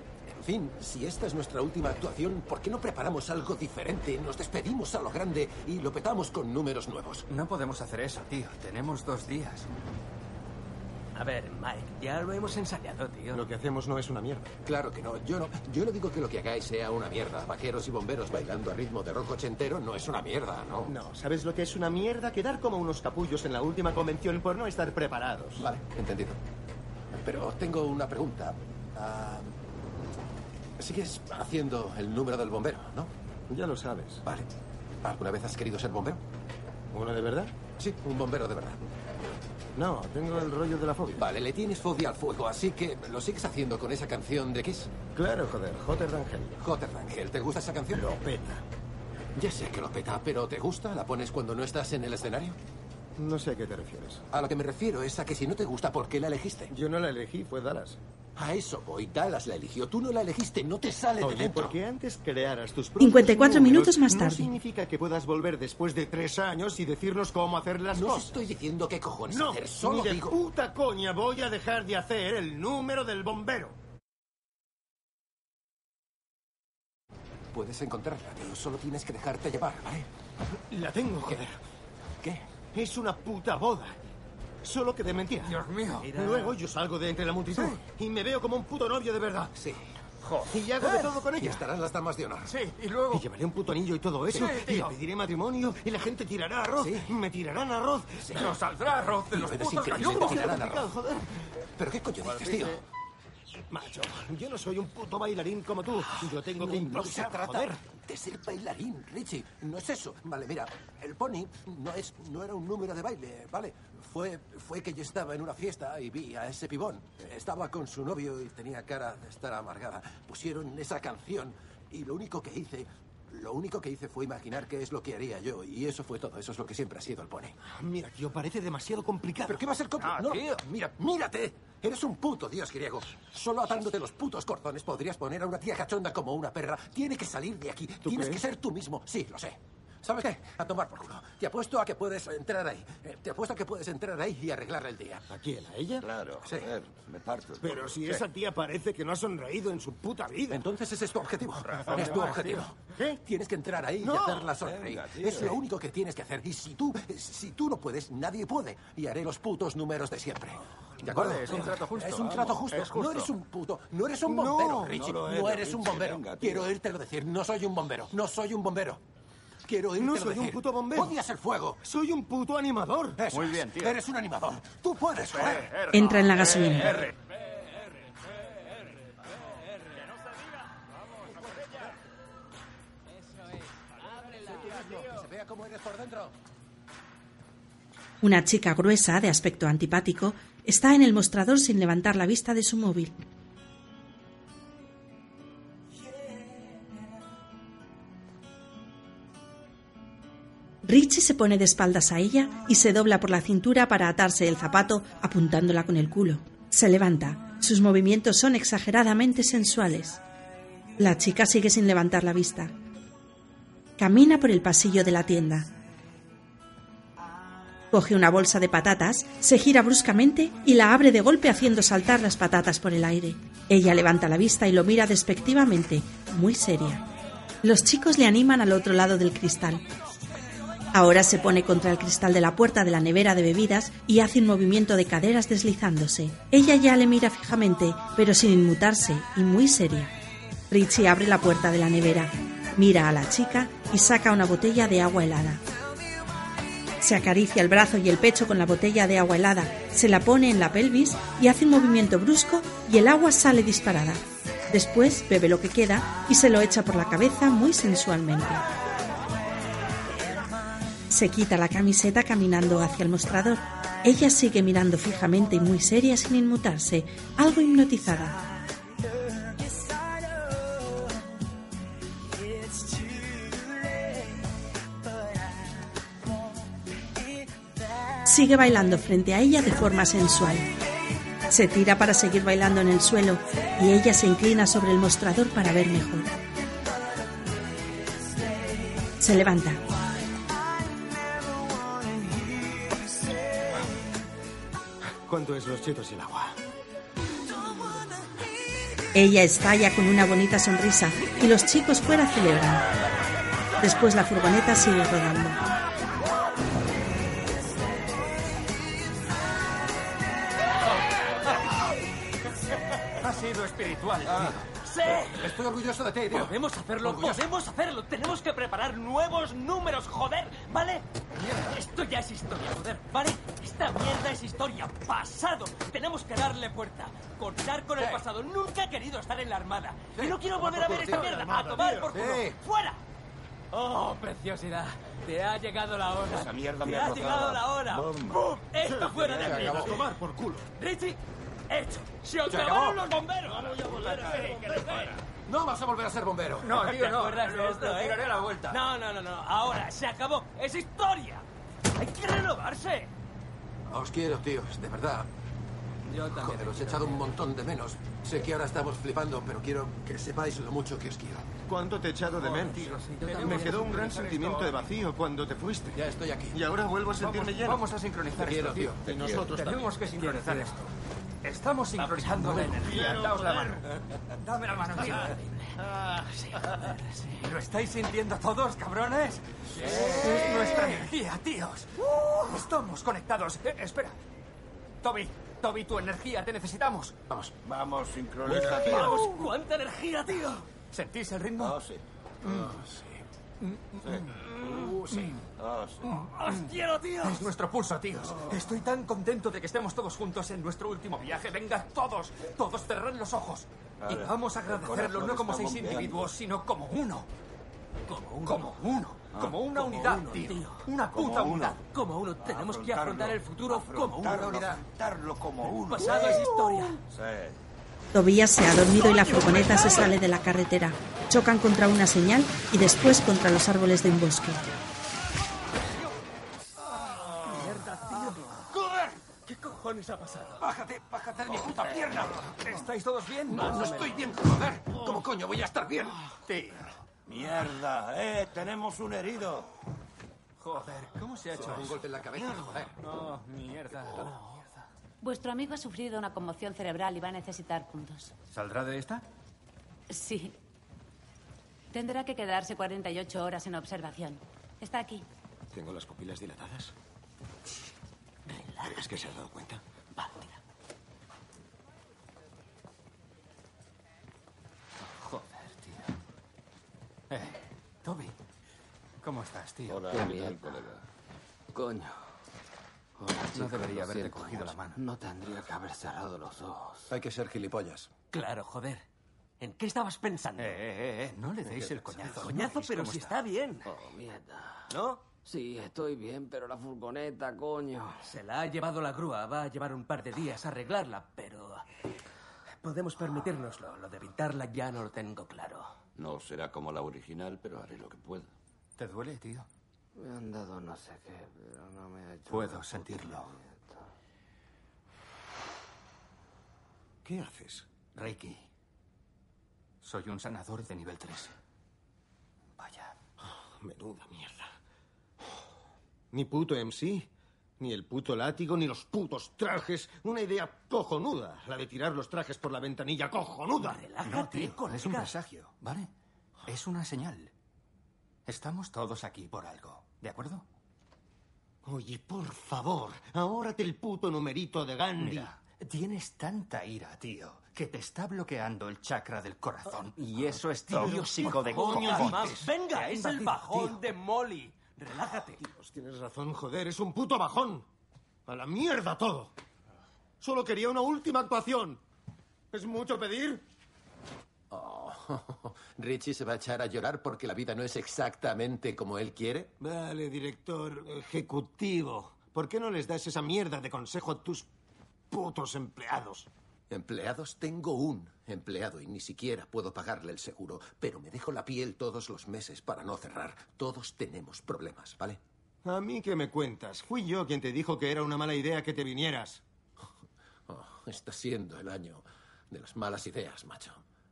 En fin, si esta es nuestra última actuación, ¿por qué no preparamos algo diferente? Nos despedimos a lo grande y lo petamos con números nuevos. No podemos hacer eso, tío. Tenemos dos días. A ver, Mike, ya lo hemos ensayado, tío. Lo que hacemos no es una mierda. Claro que no. Yo no, yo no digo que lo que hagáis sea una mierda. Vaqueros y bomberos bailando a ritmo de rock ochentero no es una mierda, ¿no? No, ¿sabes lo que es una mierda? Quedar como unos capullos en la última convención por no estar preparados. Vale, entendido. Pero tengo una pregunta. Ah, Sigues haciendo el número del bombero, ¿no? Ya lo sabes. Vale. ¿Alguna vez has querido ser bombero? ¿Uno de verdad? Sí, un bombero de verdad. No, tengo el rollo de la fobia. Vale, le tienes fobia al fuego, así que lo sigues haciendo con esa canción de Kiss. Claro, joder, Hell. Hotter Than Hell. ¿Te gusta esa canción? Lo peta. Ya sé que lo peta, pero ¿te gusta? ¿La pones cuando no estás en el escenario? No sé a qué te refieres. A lo que me refiero es a que si no te gusta, ¿por qué la elegiste? Yo no la elegí, fue Dallas. A eso voy. Dallas la eligió. Tú no la elegiste, no te sale de Oye, dentro. porque antes crearas tus propios 54 números, minutos más No tarde. significa que puedas volver después de tres años y decirnos cómo hacer las No os cosas. estoy diciendo qué cojones No, hacer, solo ni de digo... puta coña voy a dejar de hacer el número del bombero. Puedes encontrarla, tío. Solo tienes que dejarte llevar, ¿vale? La tengo, joder. ¿Qué? Es una puta boda. Solo que de mentira. Dios mío. Luego yo salgo de entre la multitud y me veo como un puto novio de verdad. Sí. Y hago de todo con Y ella. estarán las damas de honor. Sí, y luego... Y llevaré un puto anillo y todo eso. Sí, y le pediré matrimonio y la gente tirará arroz. Sí. Me tirarán arroz. Nos saldrá arroz de Y los putos tirarán Complicado, arroz. joder. ¿Pero qué coño dices, tío? Macho, yo no soy un puto bailarín como tú. Yo tengo que No, no se improvisar, trata joder. de ser bailarín, Richie. No es eso. Vale, mira, el pony no, es, no era un número de baile, ¿vale? Fue, fue que yo estaba en una fiesta y vi a ese pibón. Estaba con su novio y tenía cara de estar amargada. Pusieron esa canción y lo único que hice... Lo único que hice fue imaginar qué es lo que haría yo. Y eso fue todo. Eso es lo que siempre ha sido el pony. Mira, tío, parece demasiado complicado. ¿Pero qué va a ser complicado? Ah, no, tío. mira, mírate. Eres un puto dios griego. Solo atándote los putos cordones podrías poner a una tía cachonda como una perra. Tiene que salir de aquí. Tienes crees? que ser tú mismo. Sí, lo sé. ¿Sabes qué? A tomar por culo. Te apuesto a que puedes entrar ahí. Eh, Te apuesto a que puedes entrar ahí y arreglarle el día. ¿A quién? ¿A ella? Claro, Sí. joder, me parto. Pero si Sí. esa tía parece que no ha sonreído en su puta vida. Entonces ese es tu objetivo. Es tu más, objetivo. ¿Qué? Tienes que entrar ahí No. y hacerla sonreír. Venga, tío. es lo único que tienes que hacer. Y si tú, si tú no puedes, nadie puede. Y haré los putos números de siempre. ¿De acuerdo? Vale, es un trato justo, Es un vamos, trato justo. es justo. No eres un puto. No eres un bombero, no Richie. No, eres, un bombero. venga. Quiero oírtelo decir. No soy un bombero. No soy un bombero. Quiero No soy un puto bombero. Odias el fuego. Soy un puto animador. Eso Muy es. bien, tío. Eres un animador. Tú puedes, joder. Entra en la gasolina. R. Que se vea cómo eres por dentro. Una chica gruesa, de aspecto antipático, está en el mostrador sin levantar la vista de su móvil. Richie se pone de espaldas a ella y se dobla por la cintura para atarse el zapato apuntándola con el culo. Se levanta. Sus movimientos son exageradamente sensuales. La chica sigue sin levantar la vista. Camina por el pasillo de la tienda. Coge una bolsa de patatas, se gira bruscamente y la abre de golpe haciendo saltar las patatas por el aire. Ella levanta la vista y lo mira despectivamente, muy seria. Los chicos le animan al otro lado del cristal. Ahora se pone contra el cristal de la puerta de la nevera de bebidas y hace un movimiento de caderas deslizándose. Ella ya le mira fijamente, pero sin inmutarse y muy seria. Richie abre la puerta de la nevera. Mira a la chica y saca una botella de agua helada. Se acaricia el brazo y el pecho con la botella de agua helada, se la pone en la pelvis y hace un movimiento brusco y el agua sale disparada. Después bebe lo que queda y se lo echa por la cabeza muy sensualmente. Se quita la camiseta caminando hacia el mostrador. Ella sigue mirando fijamente y muy seria sin inmutarse, algo hipnotizada. Sigue bailando frente a ella de forma sensual. Se tira para seguir bailando en el suelo y ella se inclina sobre el mostrador para ver mejor. Se levanta. ¿Cuánto es los chetos y el agua? Ella estalla con una bonita sonrisa y los chicos fuera celebran. Después la furgoneta sigue rodando. Ha sido espiritual. Estoy orgulloso de ti, tío. Podemos hacerlo, Orgulloso. podemos hacerlo. Tenemos que preparar nuevos números, joder, ¿vale? Esto ya es historia, joder, ¿vale? Esta mierda es historia, pasado. Tenemos que darle puerta, cortar con el pasado. Nunca he querido estar en la armada. Y no quiero volver a ver esta mierda. A tomar por culo. Sí. ¡Fuera! Oh, preciosidad. Te ha llegado la hora. Esa mierda Te me ha ha llegado la hora. ¡Bum! Esto fuera de aquí. acabó. Tomar por culo. Richie, hecho. Se acabó. acabaron los bomberos. Voy a volver a ser bombero. No vas a volver a ser bombero. No, tío, ¿Te no. de Lo- esto, eh? tiraré a la vuelta. No, no, no, no. Ahora se acabó. Es historia. Hay que renovarse. Os quiero, tíos, de verdad. Yo también. Joder, os he echado un montón de menos. Sé que ahora estamos flipando, pero quiero que sepáis lo mucho que os quiero. ¿Cuánto te he echado de menos? Me quedó un gran sentimiento de vacío cuando te fuiste. Ya estoy aquí. Y ahora vuelvo a sentirme Vamos, lleno. vamos a sincronizar Te quiero, esto, tío. Y nosotros Tenemos que sincronizar esto. Estamos sincronizando la energía. Daos la mano. Dame la mano, tío. ¿Lo estáis sintiendo todos, cabrones? Es nuestra energía, tíos. Estamos conectados. Eh, espera. Toby, Toby, tu energía, te necesitamos. Vamos. Vamos, sincronízate. Vamos, cuánta energía, tío. ¿Sentís el ritmo? Oh, sí. Uh, sí. Oh, sí. ¡Os quiero, tío! Es nuestro pulso, tíos. Estoy tan contento de que estemos todos juntos en nuestro último viaje. Venga, todos, todos cerrad los ojos. Y vamos a el agradecerlo no como seis bombeando. individuos, sino como uno. Como uno. Como uno. Ah, Como una como unidad, uno, tío. tío. Una Como puta uno. unidad. Como uno, tenemos que afrontar el futuro como una unidad. afrontarlo como uno. Pasado es historia. Sí. Tobías se ha dormido y la furgoneta se sale de la carretera. Chocan contra una señal y después contra los árboles de un bosque. Cojones ha pasado? Bájate, bájate de mi puta pierna. ¿Estáis todos bien? No, no estoy bien, joder. ¿Cómo coño voy a estar bien? Tío. Mierda, eh, tenemos un herido. Joder, ¿cómo se ha hecho Un golpe en la cabeza, joder. Oh, mierda. Vuestro amigo ha sufrido una conmoción cerebral y va a necesitar puntos. ¿Saldrá de esta? Sí. Tendrá que quedarse 48 horas en observación. Está aquí. Tengo las pupilas dilatadas. ¿Crees que se ha dado cuenta? Joder, tío. Eh, Toby. ¿Cómo estás, tío? Hola, Qué ¿qué bien. tal, colega? Coño. Hola, No chicos, debería lo haberte siento cogido mucho. la mano. No tendría que haber cerrado los ojos. Hay que ser gilipollas. Claro, joder. ¿En qué estabas pensando? Eh, eh, eh, no le deis el coñazo. Coñazo, ¿Veis pero si está? está bien. Oh, mierda. ¿No? Sí, estoy bien, pero la furgoneta, coño. Se la ha llevado la grúa. Va a llevar un par de días a arreglarla, pero... Podemos permitírnoslo. Lo de pintarla ya no lo tengo claro. No será como la original, pero haré lo que pueda. ¿Te duele, tío? Me han dado no sé qué, pero no me ha hecho... Puedo sentirlo. ¿Qué haces? Reiki. Soy un sanador de nivel 3. Vaya. Menuda mierda. Ni puto MC, ni el puto látigo, ni los putos trajes. Una idea cojonuda. La de tirar los trajes por la ventanilla, cojonuda. No, tío, es un presagio, ¿vale? Es una señal. Estamos todos aquí por algo, ¿de acuerdo? Oye, por favor, ahórrate el puto numerito de Gandhi. Mira, Tienes tanta ira, tío, que te está bloqueando el chakra del corazón. Y eso es Tío, tóxico de coño, cojones. Venga, es el Tío. bajón de Molly. Relájate. Dios, tienes razón, joder, es un puto bajón. A la mierda todo. Solo quería una última actuación. ¿Es mucho pedir? Oh, Richie se va a echar a llorar porque la vida no es exactamente como él quiere. Vale, director ejecutivo. ¿Por qué no les das esa mierda de consejo a tus putos empleados? Empleados tengo un empleado y ni siquiera puedo pagarle el seguro, pero me dejo la piel todos los meses para no cerrar. Todos tenemos problemas, ¿vale? ¿A mí qué me cuentas? Fui yo quien te dijo que era una mala idea que te vinieras. Oh, está siendo el año de las malas ideas, macho.